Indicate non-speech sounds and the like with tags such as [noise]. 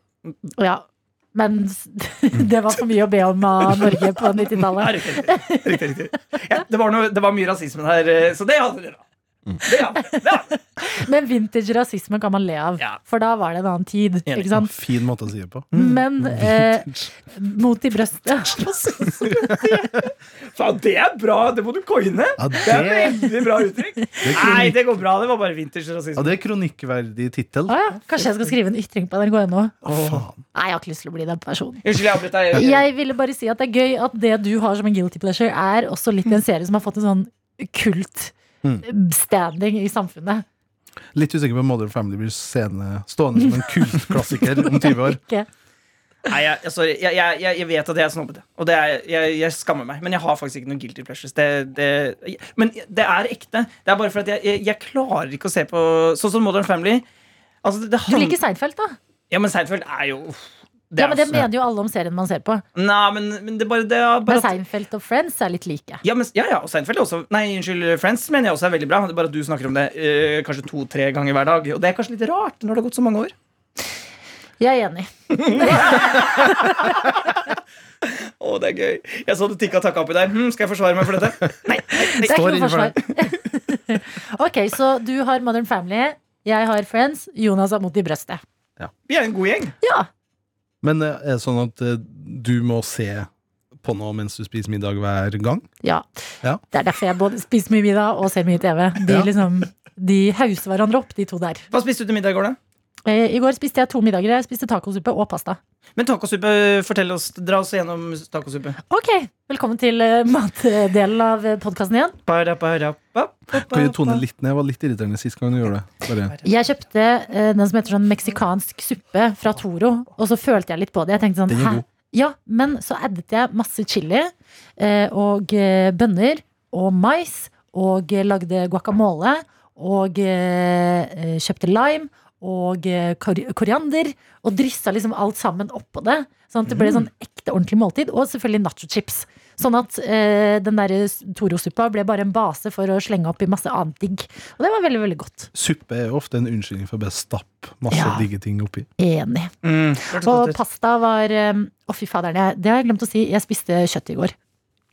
ja, Men [laughs] s- det var for mye å be om av Norge på 90-tallet. [laughs] Ja, riktig, riktig. riktig, riktig. Ja, det, var noe, det var mye rasisme her, eh, så det hadde dere. Det hadde dere. Det hadde dere. Men vintage rasisme kan man le av, Ja. for da var det en annen tid. Enig. Ikke sant? Mm. Fin måte å si det på. Men Mm. Mm. eh, mot i [laughs] brøstet Faen, det er bra! Det må du coine. Ja, det, Det er veldig bra uttrykk. Nei, det går bra. Det var bare vinters ja, rasisme. det er kronikkverdig tittel. Å ja, Kanskje jeg skal skrive en ytring på nrk.no? Å, faen. Nei, jeg har ikke lyst til å bli den personen. Unnskyld, jeg avbrøt deg. Jeg ville bare si at det er gøy at det du har som en guilty pleasure, er også litt Mm. en serie som har fått en sånn kult standing i samfunnet. Litt usikker på om Modern Family blir scene, stående som en kultklassiker om 20 år. Ikke? Nei, jeg, jeg- sorry. Jeg, jeg, jeg- jeg vet at jeg er snobbete, og det er, jeg, jeg skammer meg. Men jeg har faktisk ikke noen guilty pleasures. Det, det, jeg- men det er ekte. Det er bare for at jeg, jeg, jeg klarer ikke å se på Sånn som Modern Family. Altså, det- det Du hand- liker Seinfeld, da? Ja, men Seinfeld er jo uff, det Ja, er men Det jo- mener jo alle om serien man ser på. Nei, men, men det er bare, det er bare Men at, Seinfeld og Friends er litt like. ja, men, ja, ja, og Seinfeld er også Nei, unnskyld, Friends mener jeg også er veldig bra. men Det er bare at du snakker om det eh, kanskje to-tre ganger hver dag. Og det er kanskje litt rart når det har gått så mange år. Jeg er enig. Å, det er gøy. Jeg så du tikka takka oppi der. Hm, skal jeg forsvare meg for dette? Nei, nei, nei. Det er Står ikke noe innenfor forsvar. [laughs] ok, så du har Modern Family, jeg har Friends, Jonas har mot i brøstet. Vi er en god gjeng. Ja, Men eh, er det sånn at eh, du må se på noe mens du spiser middag hver gang? ja. Ja. Det er derfor jeg både spiser mye middag og ser mye TV. De, Ja. liksom, de hauser hverandre opp, de to der. Hva spiste du til middag i går, da? Eh, I går spiste jeg to middager. Jeg spiste tacosuppe og pasta. [laughs] Men tacosuppe, fortell oss, dra oss gjennom tacosuppe. Ok, velkommen til eh, matdelen av podkasten igjen. Para, para, pa, pa, pa, Kan vi tone pa. litt ned? Jeg var litt irriterende sist gang du gjorde det. Bare. Jeg kjøpte eh, den som heter sånn meksikansk suppe fra Toro, og så følte jeg litt på det. Jeg tenkte sånn, Den er hæ? god. Ja, men så addet jeg masse chili eh, og eh, bønner og mais, og eh, lagde guacamole, og eh, eh, kjøpte lime og eh, kori- koriander, og dryssa liksom alt sammen oppå det. Sånn Mm. at det ble sånn ekte, ordentlig måltid, og selvfølgelig nachochips. Sånn at eh, den der Toro-suppa ble bare en base for å slenge opp i masse annet digg. Og det var veldig, veldig godt. Suppe er jo ofte en unnskyldning for å bare stappe masse Ja. digge ting oppi. Enig. Mm, hørtes godt Og ut. pasta var um, Å, fy faderen. Jeg, det har jeg glemt å si. Jeg spiste kjøtt i går.